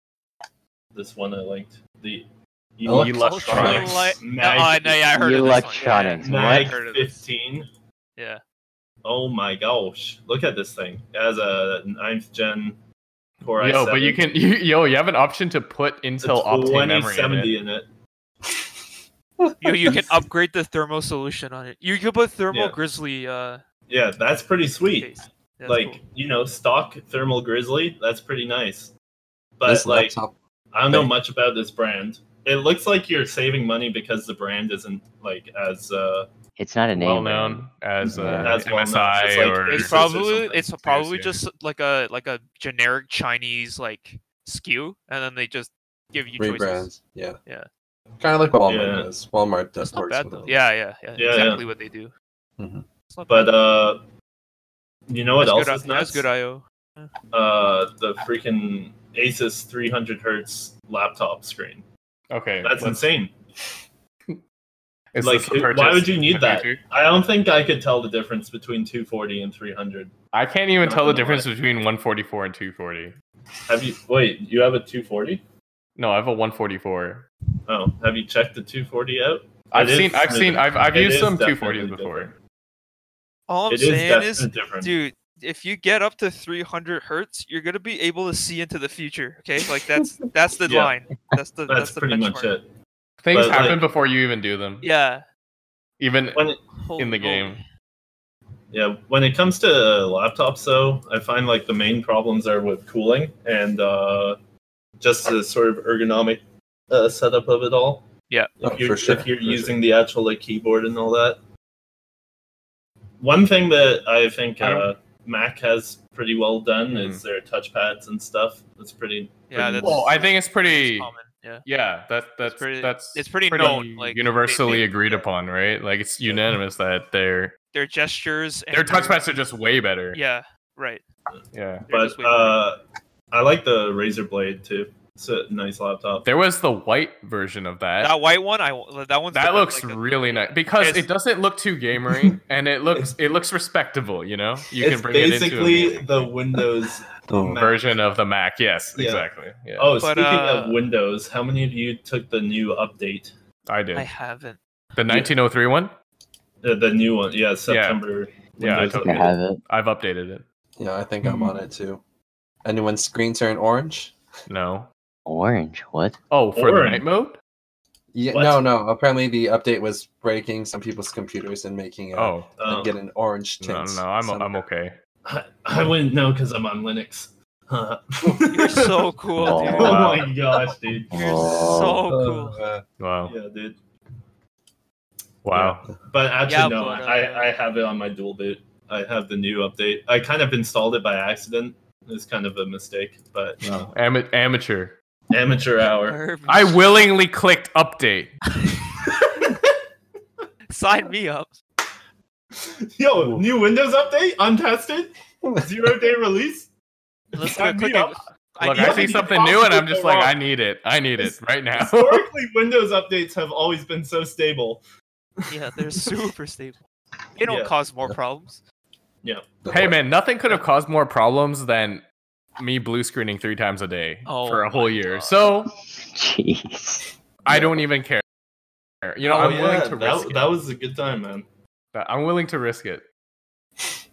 This one I liked. The Electronics. Electronics. Mag- no, yeah, I heard of this one. Yeah, yeah. Electronics. I Mag heard of this. 15. Yeah. Oh my gosh! Look at this thing. It has a ninth gen Core yo, i7. but you can you, yo, you have an option to put It's Intel Optane memory in it. 2070 in it. You, you can upgrade the thermal solution on it. You can put thermal Yeah. grizzly uh Yeah, that's pretty sweet. case. That's like cool. you know, stock thermal grizzly. That's pretty nice. But this like, laptop, I don't know thing. much about this brand. It looks like you're saving money because the brand isn't like as uh, It's not a name. well known as uh, Yeah. As well known. MSI It's like- or it's Asus or probably something. it's Asus, probably yeah. just like a like a generic Chinese like skew, and then they just give you choices. rebrands, yeah, Yeah. kind of like what Walmart Yeah. does. Walmart does That's not works bad with though. them. Yeah, yeah, yeah. Yeah, exactly what they do. Mhm. It's not but bad. uh you know what That's else good, is I- that's nuts? good IO. uh the freaking Asus 300 hertz laptop screen. okay. That's let's- insane. is like, this a who- why purchase? would you need that? Purchase? I don't think I could tell the difference between 240 and 300. I can't even Not tell the gonna lie. difference between 144 and 240. Have you wait? You have a 240? No, I have a 144. Oh, have you checked the 240 out? I've is seen, I've really- seen, I've, I've it used is some definitely 240s before. different. All I'm It is saying definitely is, different. dude, if you get up to 300 hertz, you're gonna be able to see into the future. Okay, like that's that's the Yeah. line. That's the that's, that's, the pretty benchmark. much it. Things But, like- happen before you even do them. Yeah. Even When in Holy the game. moly. Yeah, when it comes to laptops, though, I find like the main problems are with cooling and uh, just the sort of ergonomic uh, setup of it all. Yeah. Oh, if you're, for sure, if you're for sure. using the actual like keyboard and all that. One thing that I think I don't- Mm-hmm. uh, Mac has pretty well done is their touchpads and stuff. That's pretty. Yeah, that's. Well, I think it's pretty. it's common. Yeah. Yeah, that that's pretty- that's it's pretty known, like, they- universally they- agreed yeah. upon, right? Like it's unanimous that their Their gestures. And their touchpads are just way better. Yeah. Right. yeah. They're But just way better. uh, I like the Razer Blade too. It's a nice laptop. There was the white version of that. that white one, I w- that one's the that best, looks like, the- really nice because It's- it doesn't look too gamery and it looks it looks respectable you know you it's can bring it into a basically meeting. the Windows Oh. Mac. version of the mac yes Yeah. exactly yeah Oh, But, speaking uh, of Windows, how many of you took the new update, i did I haven't. the 1903 one the, the new one? Yeah, September. Yeah, I Windows took I it. update. have it. i've updated it Yeah, I think I'm on it too. Anyone's screen turn orange? no Orange. What? oh for the Orange. night mode Yeah, What? no, no. Apparently, the update was breaking some people's computers and making it oh and Um, get an orange no tint. no, no i'm Some- i'm okay I, I wouldn't know because I'm on Linux. You're so cool, Oh. dude. oh my gosh, dude. You're so Oh. cool. Uh, Wow. Yeah, dude. Wow. But actually, Yeah, no, but, uh, I, I have it on my dual boot. I have the new update. I kind of installed it by accident. It was kind of a mistake, but Wow. Ama- amateur. amateur hour. Perfect. I willingly clicked update. Sign me up. Yo, new Windows update, untested, zero day release. Let's go Sign me click up. it. Look, need I to see be- something new and I'm possible just like, wrong. I need it. I need it right now. Historically, Windows updates have always been so stable. Yeah, they're super stable. They don't Yeah. cause more problems. Hey man, nothing could have caused more problems than me blue screening three times a day Oh for a whole my year. God. So Jeez. I don't even care. You know, Oh, I'm willing yeah, to that, risk that was a good time, man. it. I'm willing to risk it.